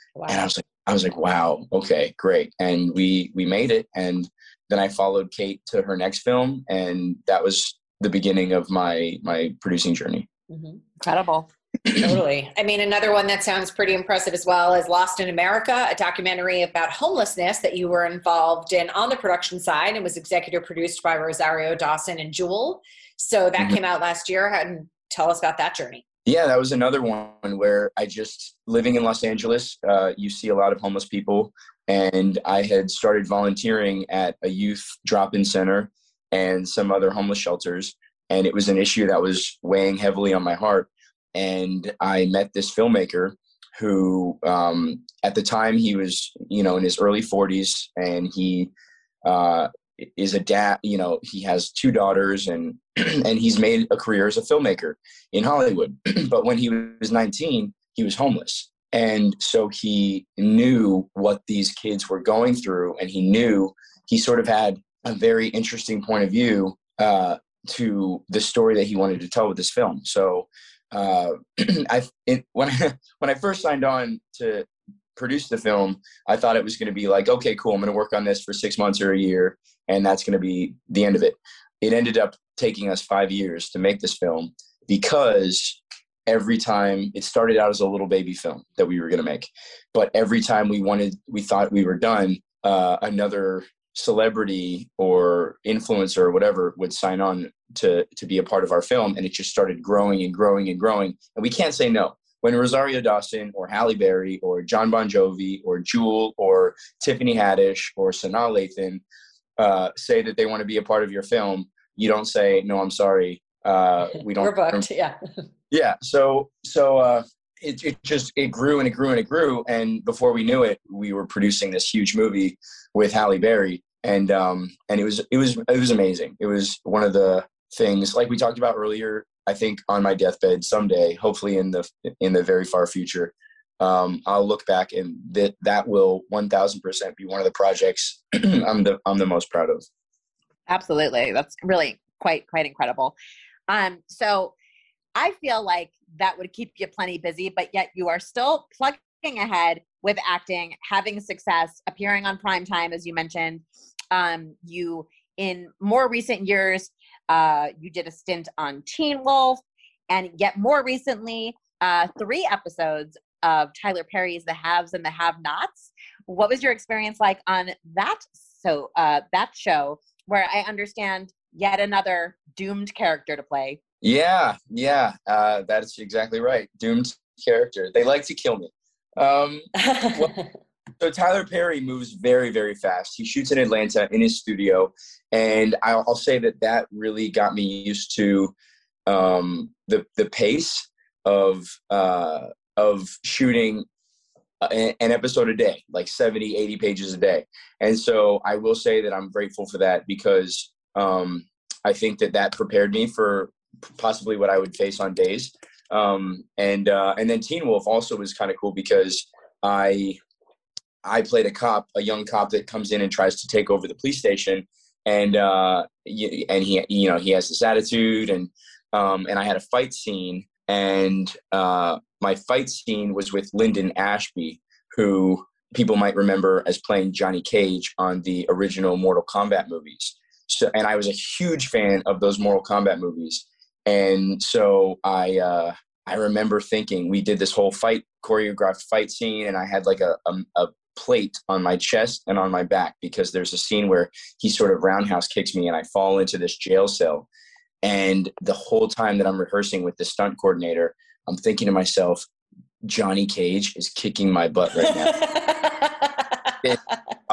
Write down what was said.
Wow. And I was like, I was like, wow, okay, great. And we we made it. And then I followed Kate to her next film, and that was the beginning of my my producing journey. Mm-hmm. Incredible. totally. I mean, another one that sounds pretty impressive as well is Lost in America, a documentary about homelessness that you were involved in on the production side and was executive produced by Rosario Dawson and Jewel. So that mm-hmm. came out last year. And tell us about that journey. Yeah, that was another one where I just living in Los Angeles, uh, you see a lot of homeless people, and I had started volunteering at a youth drop-in center and some other homeless shelters, and it was an issue that was weighing heavily on my heart. And I met this filmmaker who, um, at the time, he was you know in his early 40s, and he uh, is a dad you know he has two daughters and and he's made a career as a filmmaker in hollywood but when he was 19 he was homeless and so he knew what these kids were going through and he knew he sort of had a very interesting point of view uh, to the story that he wanted to tell with this film so uh, I when I, when I first signed on to produce the film, I thought it was going to be like, okay, cool, I'm going to work on this for six months or a year, and that's going to be the end of it. It ended up taking us five years to make this film because every time it started out as a little baby film that we were going to make, but every time we wanted, we thought we were done, uh, another celebrity or influencer or whatever would sign on to to be a part of our film and it just started growing and growing and growing and we can't say no when Rosario Dawson or Halle Berry or John Bon Jovi or Jewel or Tiffany Haddish or Sanaa Lathan uh, say that they want to be a part of your film, you don't say no. I'm sorry. Uh, we don't. We're booked. Yeah. yeah. So so uh, it it just it grew and it grew and it grew, and before we knew it, we were producing this huge movie with Halle Berry, and um and it was it was it was amazing. It was one of the things like we talked about earlier. I think on my deathbed someday, hopefully in the in the very far future, um, I'll look back and that that will 1000% be one of the projects I'm the I'm the most proud of. Absolutely. That's really quite quite incredible. Um, so I feel like that would keep you plenty busy, but yet you are still plugging ahead with acting, having success, appearing on prime time, as you mentioned. Um, you in more recent years, uh, you did a stint on Teen Wolf, and yet more recently, uh, three episodes of Tyler Perry's The Haves and the Have Nots. What was your experience like on that so uh, that show where I understand yet another doomed character to play? Yeah, yeah, uh, that's exactly right. Doomed character. They like to kill me. Um, well, so Tyler Perry moves very, very fast. He shoots in Atlanta in his studio, and I'll, I'll say that that really got me used to um, the the pace of uh, of shooting an episode a day, like 70, 80 pages a day. And so I will say that I'm grateful for that because um, I think that that prepared me for possibly what I would face on days. Um, and uh, and then Teen Wolf also was kind of cool because I I played a cop, a young cop that comes in and tries to take over the police station, and uh, and he you know he has this attitude, and um, and I had a fight scene, and uh, my fight scene was with Linden Ashby, who people might remember as playing Johnny Cage on the original Mortal Kombat movies. So, and I was a huge fan of those Mortal Kombat movies, and so I uh, I remember thinking we did this whole fight choreographed fight scene, and I had like a, a, a plate on my chest and on my back because there's a scene where he sort of roundhouse kicks me and I fall into this jail cell. And the whole time that I'm rehearsing with the stunt coordinator, I'm thinking to myself, Johnny Cage is kicking my butt right now.